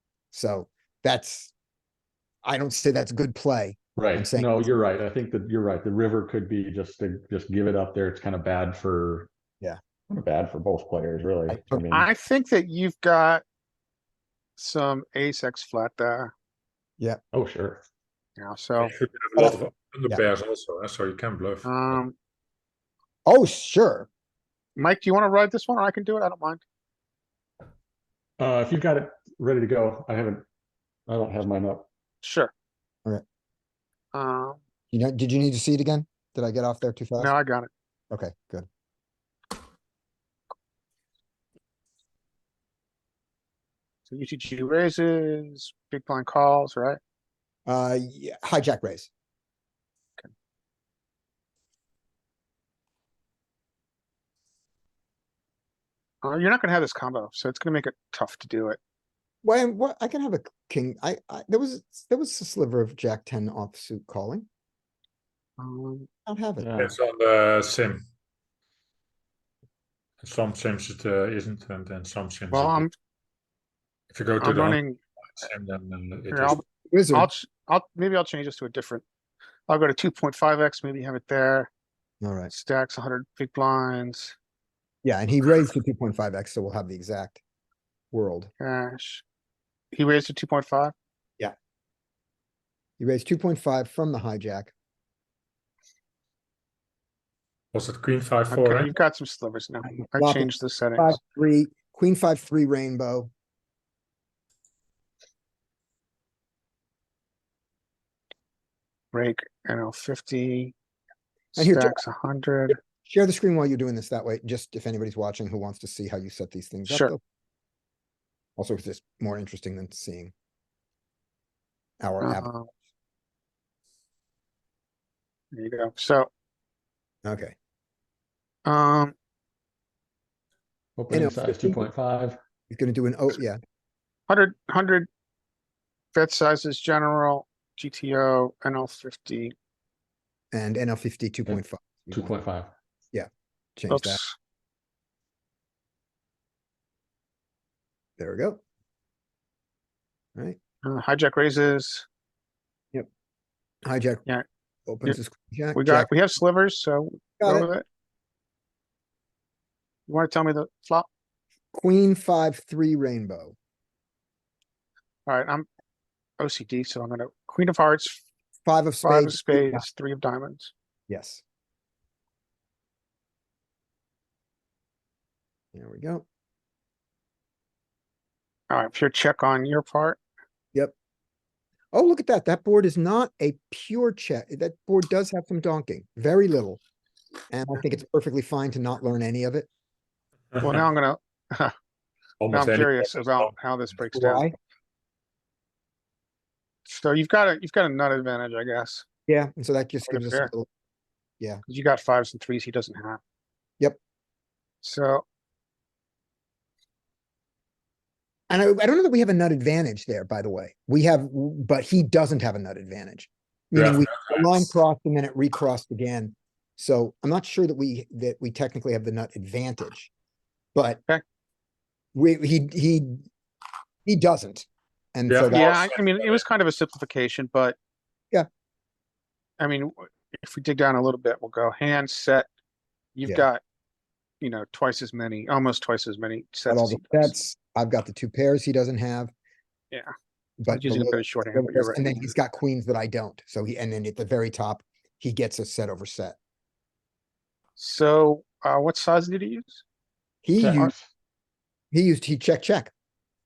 So that's, I don't say that's good play. Right, saying- no, you're right. I think that you're right. The river could be just to just give it up there. It's kind of bad for. Yeah. kinda Bad for both players, really. I- I mean, I think that you've got some ace x flat there, oh, sure. you know, so, You have a But I lot of under yeah. pairs also, eh, so you can bluff. um, Oh, sure. Mike, do you wanna ride this one, or I can do it, I don't mind. Uh, if you've got it ready to go, I haven't, I don't have mine up. Sure. Alright. Um, You know, did you need to see it again? Did I get off there too fast? no, I got it, Okay, good. so UTG raises, big blind calls, right? Uh, yeah, hijack raise. Uh, you're not gonna have this combo, so it's gonna make it tough to do it, Well, what, I can have a king, I, I, there was, there was a sliver of jack ten offsuit calling. um, I don't have it. Yeah. It's on the sim. Some sims it uh, isn't, and then some sims. well, it I'm, is. If you go to I'm the online running, sim, then uh, it here, is. I'll, Wizard, I'll, ch- I'll, maybe I'll change this to a different, I'll go to two point five X, maybe have it there, alright. stacks hundred big blinds, Yeah, and he raised to two point five X, so we'll have the exact world. cash. He raised to two point five? He raised two point five from the hijack. Was it queen five four? Okay, eh? you've got some slivers now. I'm I flopping changed the Five, settings. three, queen, five, three rainbow. Break, you know, fifty. And here, Jack- Stacks a hundred. Share the screen while you're doing this. That way, just if anybody's watching who wants to see how you set these things up. Sure. they'll- Also, it's just more interesting than seeing our app. um, There you go. So, Uh-huh. Okay, um, You Opening know, size two point five. he's gonna do an, oh, yeah, hundred, hundred. Bet sizes, general, GTO, NL fifty. and NL fifty, two point five. Two point five. Change that. Oops. There we go. Alright, Uh, Hijack raises. hijack. Yeah. Opens his. We got, we have slivers, so go with it. You wanna tell me the flop? Queen, five, three rainbow. Alright, I'm OCD, so I'm gonna, queen of hearts, Five of five of spades. three of diamonds. spades, three of diamonds. Yes. There we go. Alright, pure check on your part. Oh, look at that. That board is not a pure check. That board does have some donking, very little. And I think it's perfectly fine to not learn any of it. Well, now I'm gonna, now Uh-huh. Almost I'm any- curious about how this breaks down. Why? So you've got a, you've got a nut advantage, I guess. Yeah, and so that just Sort of gives us a fair. little, 'cause You got fives and threes he doesn't have. Yep. So, and I, I don't know that we have a nut advantage there, by the way. We have, but he doesn't have a nut advantage. Meaning Yeah. we the line crossed and then it recrossed again. So I'm not sure that we, that we technically have the nut advantage. But Okay. we, he, he, he doesn't. And so Yeah. that, yeah, Well, I, I mean, it was kind of a simplification, but. Yeah. I mean, w- if we dig down a little bit, we'll go hand set. You've Yeah. got, you know, twice as many, almost twice as many got sets. all as the he does. sets. I've got the two pairs he doesn't have. Yeah. But. He's using a below bit that, of shorthand, below but you're this, right. And then he's got queens that I don't. So he, and then at the very top, he gets a set over set. So, uh, what size did he use? He used, Checks. he used, he check, check.